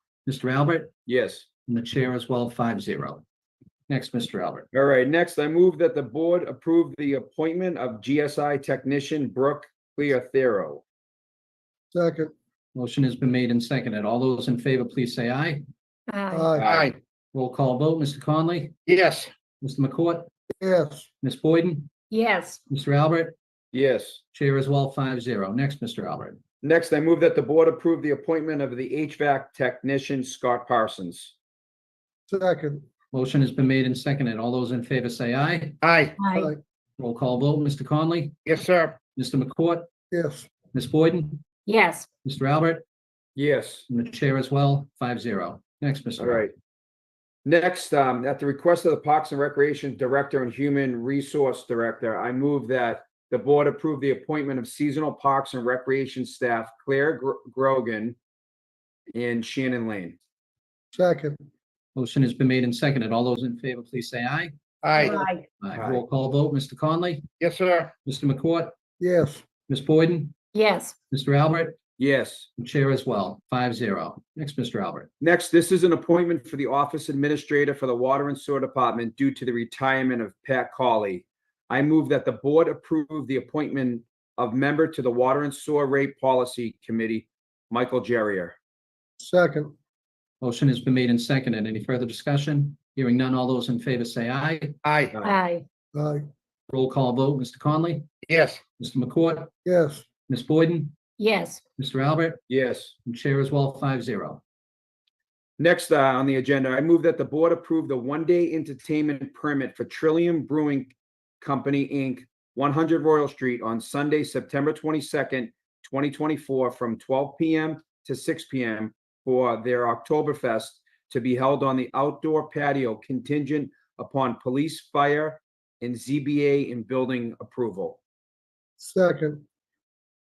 Mr. Albert, Yes. and the chair as well, five zero. Next, Mr. Albert. All right, next, I move that the board approve the appointment of GSI Technician Brooke Clearthero. second. Motion has been made and seconded. All those in favor, please say aye. aye, Aye. aye, Roll call vote, Mr. Conley, yes, Mr. McCourt, Yes, Ms. Boyden, yes, Mr. Albert, Yes. Chair as well, five zero. Next, Mr. Albert. Next, I move that the board approve the appointment of the HVAC technician Scott Parsons. second. Motion has been made and seconded. All those in favor say aye. aye, uh, aye, Roll call vote, Mr. Conley, yes, sir, Mr. McCourt, Yes, Ms. Boyden, yes, Mr. Albert, Yes. and the Chair as well, five zero. Next, Mr. All Albert. right. Next, um, at the request of the Parks and Recreation Director and Human Resource Director, I move that the board approve the appointment of seasonal parks and recreation staff Claire Gro- Grogan and Shannon Lane. second. Motion has been made and seconded. All those in favor, please say aye. aye, aye, Aye. Aye. Roll call vote, Mr. Conley, yes, sir, Mr. McCourt, Yes, Ms. Boyden, yes, Mr. Albert, Yes. and Chair as well, five zero. Next, Mr. Albert. Next, this is an appointment for the office administrator for the Water and Sewer Department due to the retirement of Pat Colley. I move that the board approve the appointment of member to the Water and Sewer Rate Policy Committee, Michael Jerrier. second. Motion has been made and seconded. Any further discussion? Hearing none, all those in favor say aye. aye, aye, Aye. Roll call vote, Mr. Conley, yes, Mr. McCourt, Yes, Ms. Boyden, yes, Mr. Albert, Yes. and Chair as well, five zero. Next uh, on the agenda, I move that the board approve the one-day entertainment permit for Trillium Brewing Company, Inc., 100 Royal Street on Sunday, September 22nd, 2024, from 12 p.m. to 6 p.m. for their Oktoberfest to be held on the outdoor patio contingent upon police, fire, and ZBA and building approval. second.